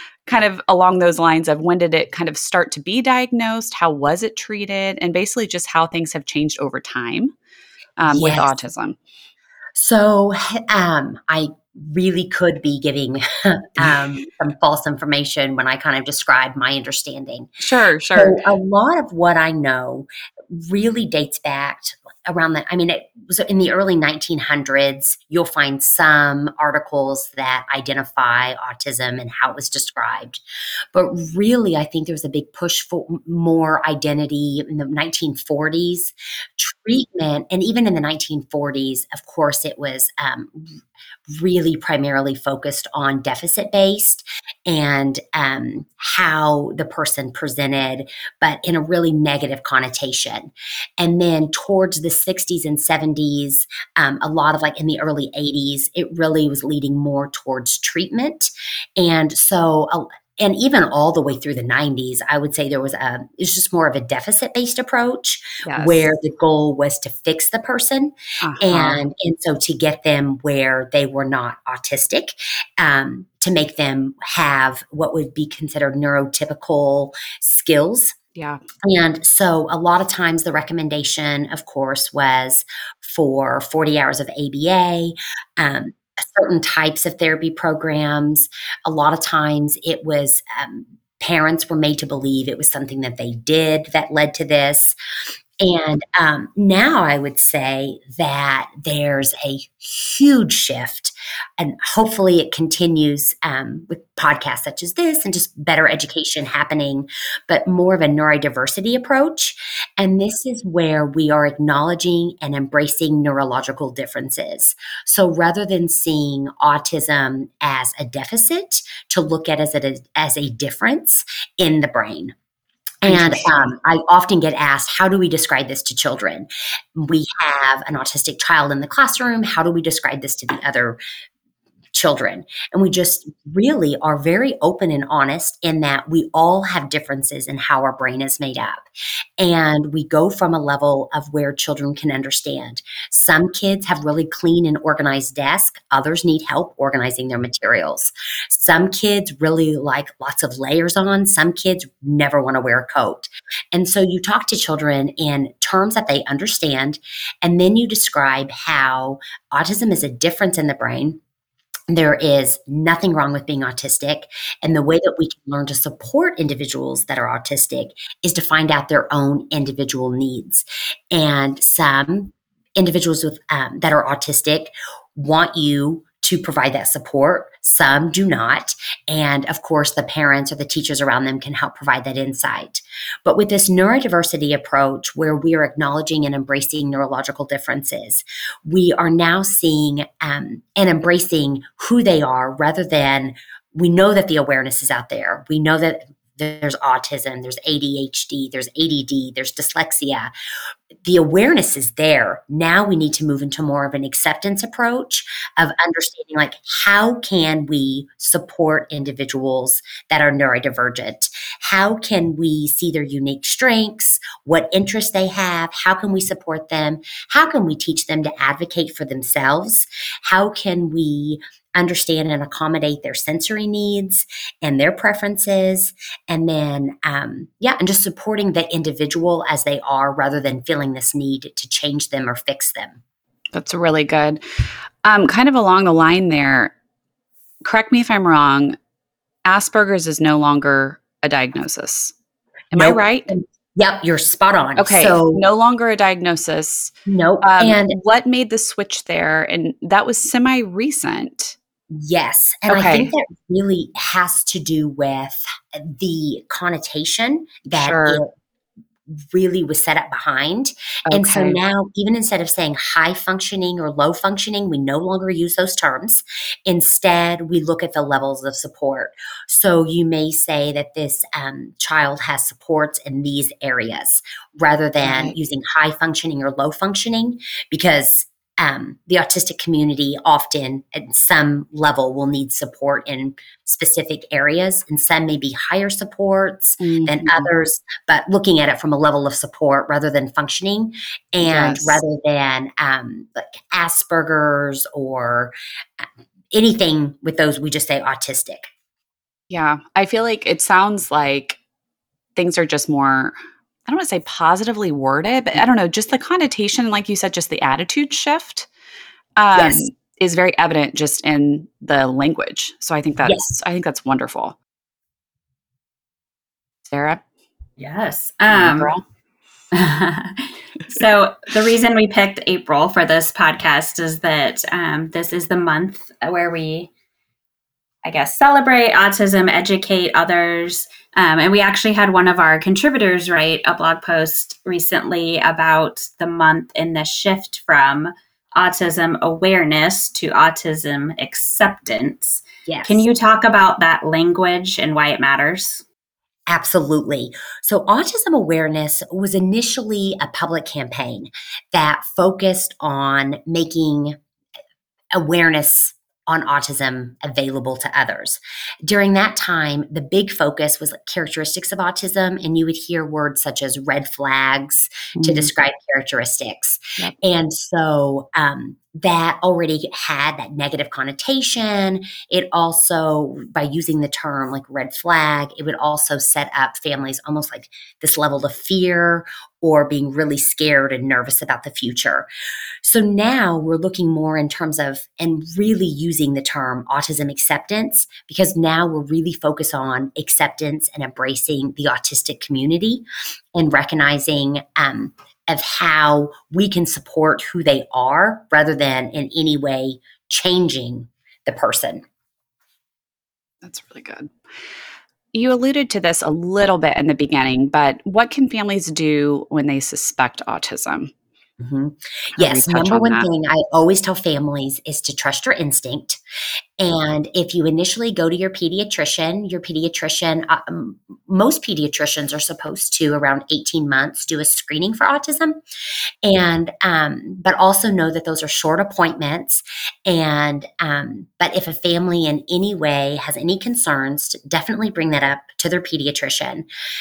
kind of along those lines of when did it kind of start to be diagnosed? How was it treated? And basically just how things have changed over time um, yes. with autism. So um, I really could be giving um, some false information when I kind of describe my understanding. Sure, sure. So a lot of what I know really dates back around that. I mean, it was in the early 1900s. You'll find some articles that identify autism and how it was described. But really, I think there was a big push for more identity in the 1940s. Treatment, and even in the 1940s, of course, it was um, really primarily focused on deficit based and um, how the person presented, but in a really negative connotation. And then towards the 60s and 70s, um, a lot of like in the early 80s, it really was leading more towards treatment. And so, uh, and even all the way through the 90s i would say there was a it's just more of a deficit based approach yes. where the goal was to fix the person uh-huh. and and so to get them where they were not autistic um, to make them have what would be considered neurotypical skills yeah. And so a lot of times the recommendation, of course, was for 40 hours of ABA, um, certain types of therapy programs. A lot of times it was um, parents were made to believe it was something that they did that led to this. And um, now I would say that there's a huge shift, and hopefully it continues um, with podcasts such as this and just better education happening, but more of a neurodiversity approach. And this is where we are acknowledging and embracing neurological differences. So rather than seeing autism as a deficit, to look at as a, as a difference in the brain. And um, I often get asked, how do we describe this to children? We have an autistic child in the classroom. How do we describe this to the other children. And we just really are very open and honest in that we all have differences in how our brain is made up. And we go from a level of where children can understand. Some kids have really clean and organized desks, others need help organizing their materials. Some kids really like lots of layers on, some kids never want to wear a coat. And so you talk to children in terms that they understand, and then you describe how autism is a difference in the brain there is nothing wrong with being autistic. And the way that we can learn to support individuals that are autistic is to find out their own individual needs. And some individuals with um, that are autistic want you to provide that support. Some do not. And of course, the parents or the teachers around them can help provide that insight. But with this neurodiversity approach, where we are acknowledging and embracing neurological differences, we are now seeing um, and embracing who they are rather than we know that the awareness is out there. We know that there's autism, there's ADHD, there's ADD, there's dyslexia. The awareness is there. Now we need to move into more of an acceptance approach of understanding like how can we support individuals that are neurodivergent? How can we see their unique strengths, what interests they have, how can we support them? How can we teach them to advocate for themselves? How can we understand and accommodate their sensory needs and their preferences. And then, um, yeah, and just supporting the individual as they are rather than feeling this need to change them or fix them. That's really good. Um, kind of along the line there, correct me if I'm wrong, Asperger's is no longer a diagnosis. Am nope. I right? Yep, you're spot on. Okay, so no longer a diagnosis. Nope. Um, and what made the switch there? And that was semi recent. Yes. And okay. I think that really has to do with the connotation that sure. it really was set up behind. Okay. And so now, even instead of saying high functioning or low functioning, we no longer use those terms. Instead, we look at the levels of support. So you may say that this um, child has supports in these areas rather than right. using high functioning or low functioning because um, the autistic community often at some level will need support in specific areas and some may be higher supports mm-hmm. than others but looking at it from a level of support rather than functioning and yes. rather than um, like asperger's or uh, anything with those we just say autistic yeah i feel like it sounds like things are just more I don't want to say positively worded, but I don't know, just the connotation, like you said, just the attitude shift um, yes. is very evident just in the language. So I think that's yes. I think that's wonderful. Sarah? Yes. Um, so the reason we picked April for this podcast is that um, this is the month where we, I guess, celebrate autism, educate others Um, and we actually had one of our contributors write a blog post recently about the month and the shift from autism awareness to autism acceptance. Yes. Can you talk about that language and why it matters? Absolutely. So, autism awareness was initially a public campaign that focused on making awareness on autism available to others. During that time, the big focus was characteristics of autism, and you would hear words such as red flags mm-hmm. to describe characteristics. Yep. And so um, that already had that negative connotation. It also, by using the term like red flag, it would also set up families almost like this level of fear or being really scared and nervous about the future. So now we're looking more in terms of and really using the term autism acceptance because now we're really focused on acceptance and embracing the autistic community and recognizing um, of how we can support who they are rather than in any way changing the person. That's really good. You alluded to this a little bit in the beginning, but what can families do when they suspect autism? Mm-hmm. Yes, number on one that? thing I always tell families is to trust your instinct. And if you initially go to your pediatrician, your pediatrician, uh, most pediatricians are supposed to around 18 months do a screening for autism. And, um, but also know that those are short appointments. And, um, but if a family in any way has any concerns, definitely bring that up to their pediatrician.